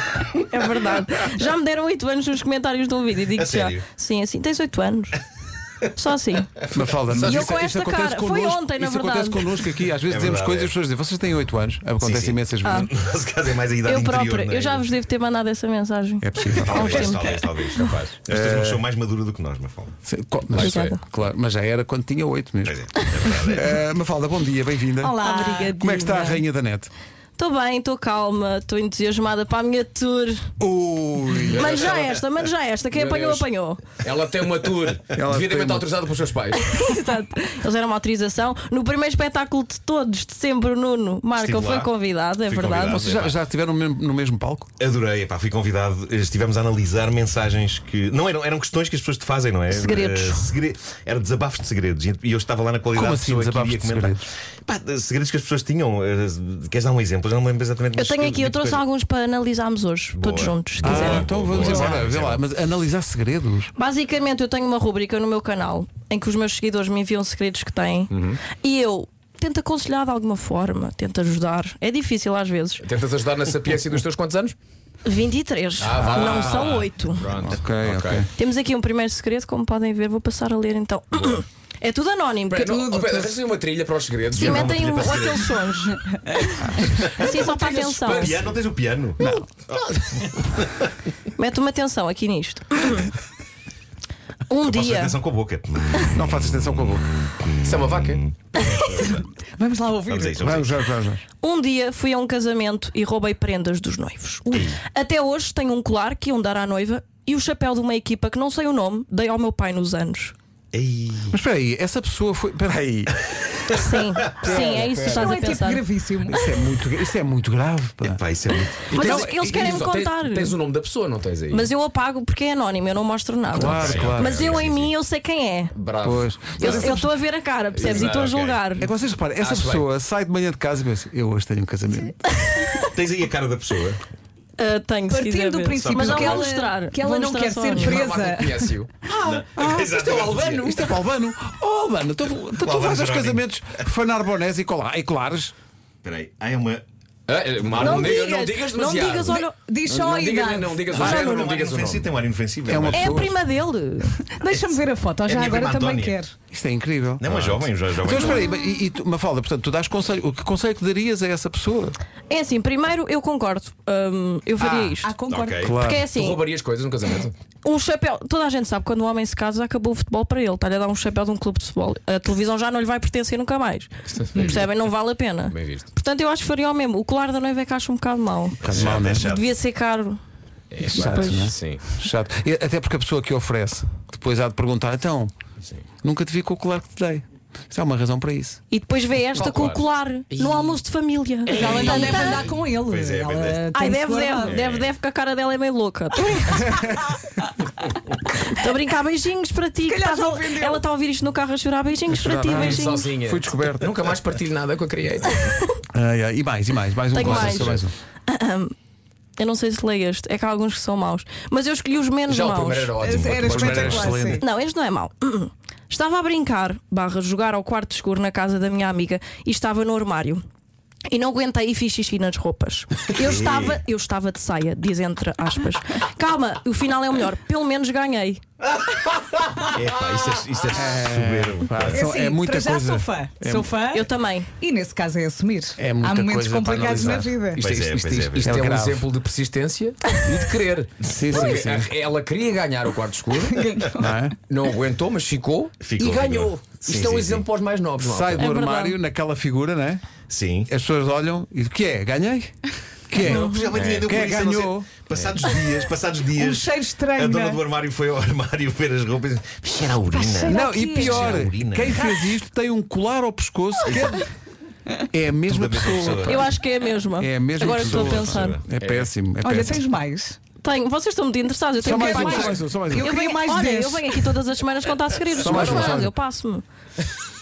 É verdade. Já me deram 8 anos nos comentários de um vídeo. Digo A já. sério? Sim, assim. Tens 8 anos. Só assim. Mafalda, mas E eu isso, com isso esta acontece cara. Foi connosco. ontem, na isso acontece verdade. connosco aqui. Às vezes É dizemos verdade, coisas e é. as pessoas dizem: vocês têm 8 anos. Acontece Sim, sim. imensas Ah. vezes. No nosso caso é mais a idade Eu interior. própria. não é? Eu já vos devo ter mandado essa mensagem. É possível. Talvez, Ao tempo. talvez, talvez, capaz. Mas tu és uma pessoa Eh, mais madura do que nós, Mafalda. Sim, co- Mas, isso é, Obrigada. claro, mas já era quando tinha 8 mesmo. Pois é, é verdade. é. Eh, Mafalda, bom dia, bem-vinda. Olá. Obrigadinha. Como é que está a rainha da net? Estou bem, estou calma, estou entusiasmada para a minha tour. Ui! Mande já esta, mande já esta. Quem Meu apanhou, Deus. apanhou. Ela tem uma tour Ela tem devidamente uma- autorizada pelos seus pais. Exato. Eles eram uma autorização. No primeiro espetáculo de todos, de sempre, o Nuno Marco Estive lá. foi convidado, é Fui verdade. convidado. Vocês já, já estiveram no mesmo, no mesmo palco? Adorei, epá, fui convidado. Estivemos a analisar mensagens que. Não eram, eram questões que as pessoas te fazem, não é? Segredos. Eh, segre- Era desabafos de segredos. E eu estava lá na qualidade Como de assim, pessoa que desabafos iria de comentar. Pá, de- segredos que as pessoas tinham. Eh, Queres dar um exemplo? Eu não me lembro exatamente. Eu mas tenho que- aqui, eu muita trouxe coisa. alguns para analisarmos hoje, Boa. todos juntos, se Ah, quiserem. boa, então boa, vamos boa, embora, boa, vê boa. lá. Mas analisar segredos? Basicamente, eu tenho uma rubrica no meu canal em que os meus seguidores me enviam segredos que têm Uhum. e eu tento aconselhar de alguma forma, tento ajudar. É difícil às vezes. Tentas ajudar na sapiência dos teus quantos anos? 23, Ah, vá. não são 8. Pronto. Ok, ok. Temos aqui um primeiro segredo, como podem ver, vou passar a ler então. É tudo anónimo. Espera, tudo- não, oh, Pedro, fazem uma trilha para os segredos. Sim, Não, metem uma um, trilha para aqueles sons. Assim, só para trilhas atenção. para Piano? Não tens o piano? Não. Mete uma atenção aqui nisto. Um Posso fazer dia. atenção com a boca. Não faças atenção com a boca. Isso é uma vaca. Vamos lá ouvir. Vamos a isso. Vamos, Vamos a isso. vamos, vamos. Um dia fui a um casamento e roubei prendas dos noivos. Até hoje tenho um colar que iam dar à noiva e o chapéu de uma equipa que não sei o nome dei ao meu pai nos anos. Ei. Mas espera aí, essa pessoa foi. Espera aí. Sim, sim, é isso Isto que estás não é a tipo pensar. gravíssimo. Isso é muito, gra- isso é muito grave, pá. Epá, isso é muito. Mas Tens- eles, eles e- querem e- me tens- contar. Tens, o nome da pessoa, não tens aí? Mas eu apago porque é anónimo, eu não mostro nada. Claro, claro. Mas eu em mim eu sei quem é. Bravo. Pois. Eu eu estou a ver a cara, percebes? E estou a Exato, ok. julgar. É que vocês reparem, essa Acho pessoa sai de manhã de casa e pensa: Eu hoje tenho um casamento. Tens aí a cara da pessoa. Ah, tenho, se quiser Partindo do ver. princípio Mas não que vou ela- mostrar. que ela Vou não mostrar quer só ser anónimo. Uma presa. vaca que conhece-o. Isto é o Albano. Isto é para o Albano. Oh, Albano, tu, tu, tu Albano vais aos Jerónimo. casamentos fanar bonés e, colar, e colares. Espera aí. Ah, é uma. Ah, é, Mar, Não não, diga- digas, não digas não demasiado. digas, olha- Diz só não, a digas, idade. não digas o Ah, género, não, não não, digas o nome. Tem um ar inofensivo. É uma É a pessoa. prima dele. Deixa-me ver a foto. Já minha agora prima também Antónia. quero. Isto é incrível. Não é Ah, uma jovem, já jovem. Então espera aí, e, e tu, Mafalda, portanto, tu dás conselho. O que conselho que darias a essa pessoa? É assim, primeiro eu concordo. Hum, eu faria isto. Ah, concordo. Ok. Claro. Porque é Tu assim, roubarias coisas no casamento? um chapéu. Toda a gente sabe que quando um homem se casa, acabou o futebol para ele. Está-lhe a dar um chapéu de um clube de futebol. A televisão já não lhe vai pertencer nunca mais. Percebem? Não vale a pena. Bem visto. Portanto, eu acho que faria o mesmo. O colar da noiva é que acho um bocado mau. Chato, é chato. Devia ser caro. É chato, não é? Sim. Chato. E até porque a pessoa que oferece depois há de perguntar: Então, nunca te vi com o colar que te dei. Isso há uma razão para isso. E depois vê esta Qual com o colar? colar no almoço de família. Ela não deve Tantã. andar com ele. Pois é, Ela pois é. tem Ai, que deve, guardar. deve, deve, deve, que a cara dela é meio louca. Estou a brincar, beijinhos para ti. que calhar estás já a- ofendeu. Ela está a ouvir isto no carro a chorar, beijinhos A para chorar, ti, ai, beijinhos. Sozinha. Foi descoberta. Nunca mais partilho nada com a Creator. Ai, ai, E mais, e mais, mais um Tenho conselho, mais. só mais um. Eu não sei se leio este, é que há alguns que são maus. Mas eu escolhi os menos Já o maus. primeiro era ótimo. Era O primeiro era espetacular, excelente. sim. Não, este não é mau. Estava a brincar, barra jogar ao quarto escuro na casa da minha amiga e estava no armário. E não aguentei e fiz xixi nas roupas. Eu estava, eu estava de saia, diz entre aspas. Calma, o final é o melhor. Pelo menos ganhei. Epá, isso é, isso é soberbo. Pá, É são- assim, é muita para já coisa. sou fã. sou fã. Eu também. E nesse caso é assumir. É muita Há momentos coisa para complicados na analisar. vida. Isto Isto, Pois isto, é, isto, pois é, isto, pois é. é, É um grave. exemplo de persistência e de querer. Sim, Porque sim, sim. a- Ela queria ganhar o quarto escuro, Não é? não aguentou, mas ficou, Ficou, e ganhou. ficou. Sim, isto é um sim, exemplo sim. para os mais novos. malta. Sai do É armário verdade. naquela figura, não é? Sim. As pessoas olham e o que é? Ganhei? que é? Realmente ainda Quem por isso, a não ganhou? ser- Passados dias, passados dias. Um cheiro estranho, A não dona né? é? do armário foi ao armário ver as roupas e disse: "Mas cheira a urina. cheira- Não, Será que e é? pior, Cheira a urina. quem fez isto tem um colar ao pescoço que é, É a mesma Tudo a mesma pessoa. pessoa. pá. Eu acho que é a mesma. É a mesma Agora pessoa. estou a pensar. É péssimo. É Olha, péssimo. tens mais. Tenho, vocês estão muito interessados. Eu Só tenho mais que um, mais. só mais um, só mais Eu um. Eu queria venho, mais olha, 10. eu venho aqui todas as semanas contar segredos. Só mais um, Mas só mais um. eu passo-me.